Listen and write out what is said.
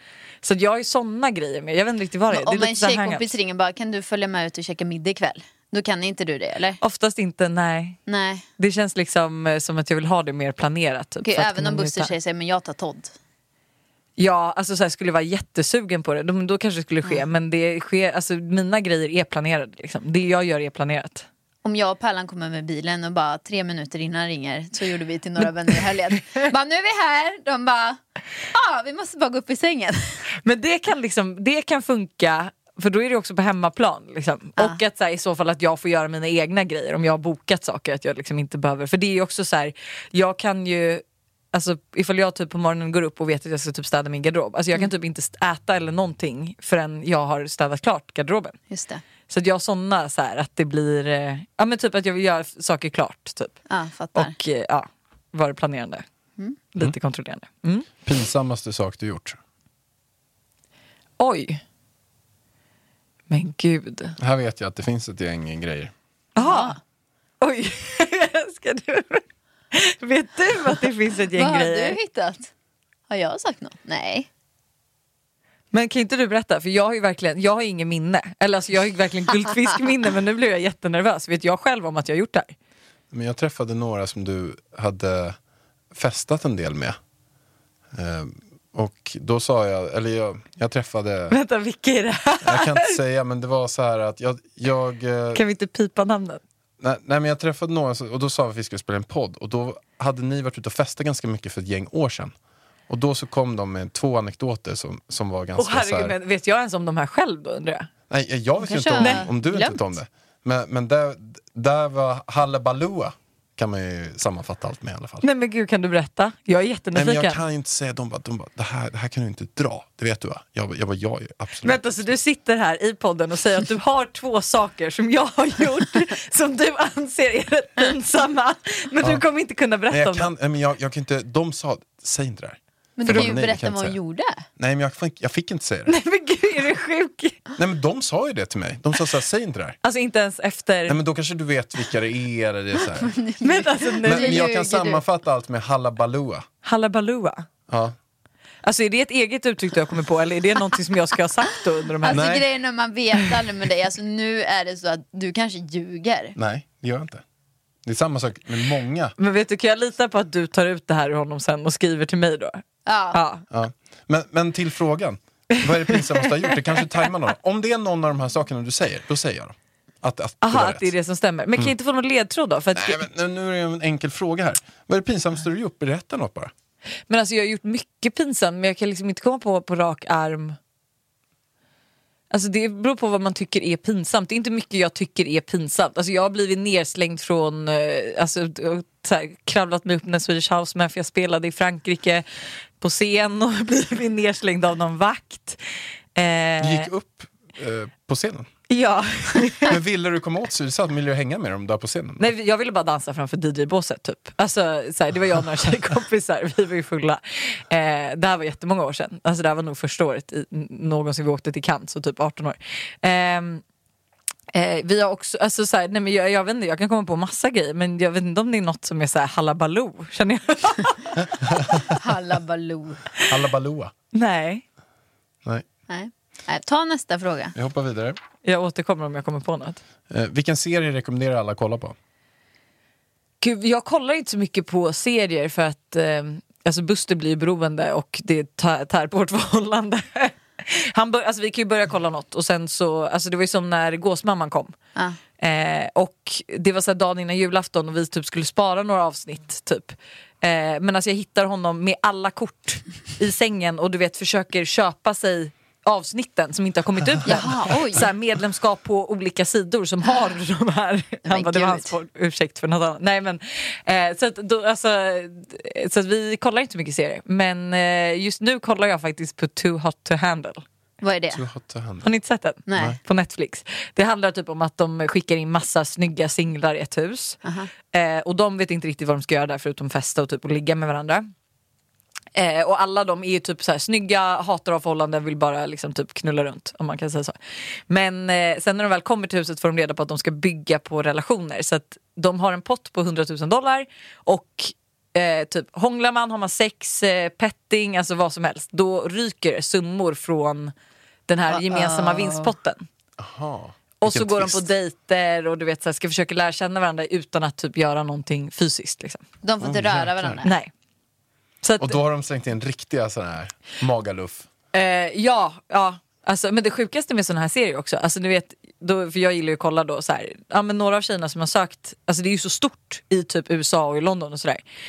Så att jag har ju såna grejer med. Jag vet inte riktigt vad det är. det är Om en lite så här hang-ups. tjejkompis ringer och bara kan du följa med ut och käka middag ikväll? Då kan inte du det eller? Oftast inte, nej. Nej. Det känns liksom eh, som att jag vill ha det mer planerat. Typ, Okej, för att även kunna om Buster njuta. säger sig, men jag tar Todd. Ja, alltså så här, skulle jag vara jättesugen på det, då, då kanske det skulle ske. Men det sker, alltså, mina grejer är planerade. Liksom. Det jag gör är planerat. Om jag och Pallan kommer med bilen och bara tre minuter innan ringer så gjorde vi till några vänner i helgen. Bara nu är vi här, de bara ja ah, vi måste bara gå upp i sängen. Men det kan, liksom, det kan funka, för då är det också på hemmaplan. Liksom. Och att så här, i så fall att jag får göra mina egna grejer om jag har bokat saker. Att jag liksom inte behöver, för det är ju också så här, jag kan ju Alltså ifall jag typ på morgonen går upp och vet att jag ska typ städa min garderob. Alltså jag kan typ inte st- äta eller någonting förrän jag har städat klart garderoben. Just det, Så att jag har såna så här, att det blir, eh, ja men typ att jag vill göra f- saker klart typ. ja fattar. Och eh, ja, vara planerande. Lite kontrollerande. Mm. Pinsammaste sak du gjort? Oj. Men gud. Här vet jag att det finns ett gäng grejer. Jaha. Oj, ska du? Vet du att det finns ett Vad gäng har grejer? du hittat? Har jag sagt något? Nej. Men kan inte du berätta? För jag har ju verkligen, jag har ingen minne. Eller alltså jag har ju verkligen guldfiskminne men nu blev jag jättenervös. Vet jag själv om att jag har gjort det här? Men jag träffade några som du hade festat en del med. Eh, Och då sa jag, eller jag, jag träffade, Vänta, vilka är det här? jag kan inte säga men det var så här att jag, jag eh, Kan vi inte pipa namnen? Nej, nej men jag träffade några som- och då sa vi att vi skulle spela en podd och då hade ni varit ute och festat ganska mycket för ett gäng år sedan. Och då så kom de med två anekdoter som, som var ganska Och så här, herregud, men vet jag ens om de här själv då undrar jag? Nej, jag vet ju Kanske inte om, har om du inte glömt. vet om det. Men, men där, där var Hallabaloo kan man ju sammanfatta allt med i alla fall. Nej men gud kan du berätta? Jag är Nej, men jättenyfiken. jag kan ju inte säga, de bara, de bara det, här, det här kan du inte dra, det vet du va? Jag, bara, jag bara, ja, ja, absolut. Vänta, så du sitter här i podden och säger att du har två saker som jag har gjort som du anser är rätt pinsamma, men du kommer inte kunna berätta Nej, jag om kan, nej, men jag, jag kan inte, de sa, säg inte det här. Men För du kan de- ju nej, det berätta jag vad inte hon säga. gjorde. Nej, men jag fick, jag fick inte säga det. det. Men gud, är du sjuk? Nej, men de sa ju det till mig. De sa så här, säg inte det här. Alltså inte ens efter... Nej, men då kanske du vet vilka det är. Eller det är så här. Men, Men alltså nu, men jag ljuger kan du. sammanfatta allt med Hallabalooa. Hallabalooa. Ja. Alltså är det ett eget uttryck du har kommit på eller är det någonting som jag ska ha sagt då under de här... Alltså Nej. grejen när man vet aldrig med dig, alltså, nu är det så att du kanske ljuger. Nej, det gör jag inte. Det är samma sak med många. Men vet du, kan jag lita på att du tar ut det här ur honom sen och skriver till mig då? Ja. Ja. Ja. Men, men till frågan. Vad är det pinsammaste du har gjort? Det kanske tajmar någon. Om det är någon av de här sakerna du säger, då säger jag dem. Att, att, Aha, var att det är rätt. det som stämmer. Men kan jag inte få någon ledtråd då? För att, Mm. Nej, men nu är det en enkel fråga här. Vad är det pinsammaste du har gjort? Berätta något bara. Men alltså jag har gjort mycket pinsamt men jag kan liksom inte komma på på rak arm. Alltså det beror på vad man tycker är pinsamt. Det är inte mycket jag tycker är pinsamt. Alltså jag har blivit nerslängd från, eh, alltså och så här, kravlat mig upp när Swedish House Mafia spelade i Frankrike på scen och blivit nerslängd av någon vakt. Du Eh, gick upp eh, på scenen. Ja. Men ville du komma åt Suicide? Ville du hänga med dem där på scenen? Nej, jag ville bara dansa framför DJ-båset typ. Alltså, så här, det var jag och några tjejkompisar, vi var ju fulla. Eh, det här var jättemånga år sedan, alltså, det här var nog första året i, n- någonsin vi åkte till Cannes, så typ 18 år. Ehm, Eh, vi har också, alltså så här, nej men jag, jag vet inte, jag kan komma på massa grejer men jag vet inte om det är något som är så här hallabaloo, känner jag. Hallabaloo. Hallabalooa. nej, Nej, Nej. Nej, ta nästa fråga. vi hoppar vidare. jag återkommer om jag kommer på något. Eh, vilken serie rekommenderar alla att kolla på? Gud, jag kollar inte så mycket på serier för att eh, alltså Buster blir beroende och det tär, tär på vårt förhållande. Han bör, alltså vi kan ju börja kolla något och sen så, alltså det var ju som när Gåsmamman kom. Ja. Eh, och det var så här dagen innan julafton och vi typ skulle spara några avsnitt typ. Eh, men alltså jag hittar honom med alla kort i sängen och du vet försöker köpa sig avsnitten som inte har kommit ut än. Jaha, oj. Så här, medlemskap på olika sidor som har de här. Han Men bara, det var gud. hans for- ursäkt för något annat. Nej, men, eh, så att då, alltså, eh, så att vi kollar inte så mycket serier. Men eh, just nu kollar jag faktiskt på Too Hot To Handle. Vad är det? Du har ta hand. Har ni inte sett den? Nej. På Netflix. Det handlar typ om att de skickar in massa snygga singlar i ett hus. Eh, och de vet inte riktigt vad de ska göra där förutom festa och typ och ligga med varandra. Eh, och alla de är ju typ så här, snygga, hatar av förhållanden, vill bara liksom typ knulla runt. Om man kan säga så. Men eh, sen när de väl kommer till huset får de reda på att de ska bygga på relationer. Så att de har en pott på 100 000 dollar och eh, typ hånglar man, har man sex, eh, petting, alltså vad som helst. Då ryker summor från den här gemensamma vinstpotten. Aha. Och så Vilken går de på twist. dejter och du vet så här, ska försöka lära känna varandra utan att typ göra någonting fysiskt. Liksom. De får inte röra varandra. Nej. Så att, Och då har de slängt in riktiga sådana här Magaluf. eh, ja, ja. Alltså, men det sjukaste med sådana här serier också, alltså, du vet, då, för jag gillar ju att kolla då så här, ja, men några av tjejerna som har sökt, alltså det är ju så stort i typ USA och i London och sådär.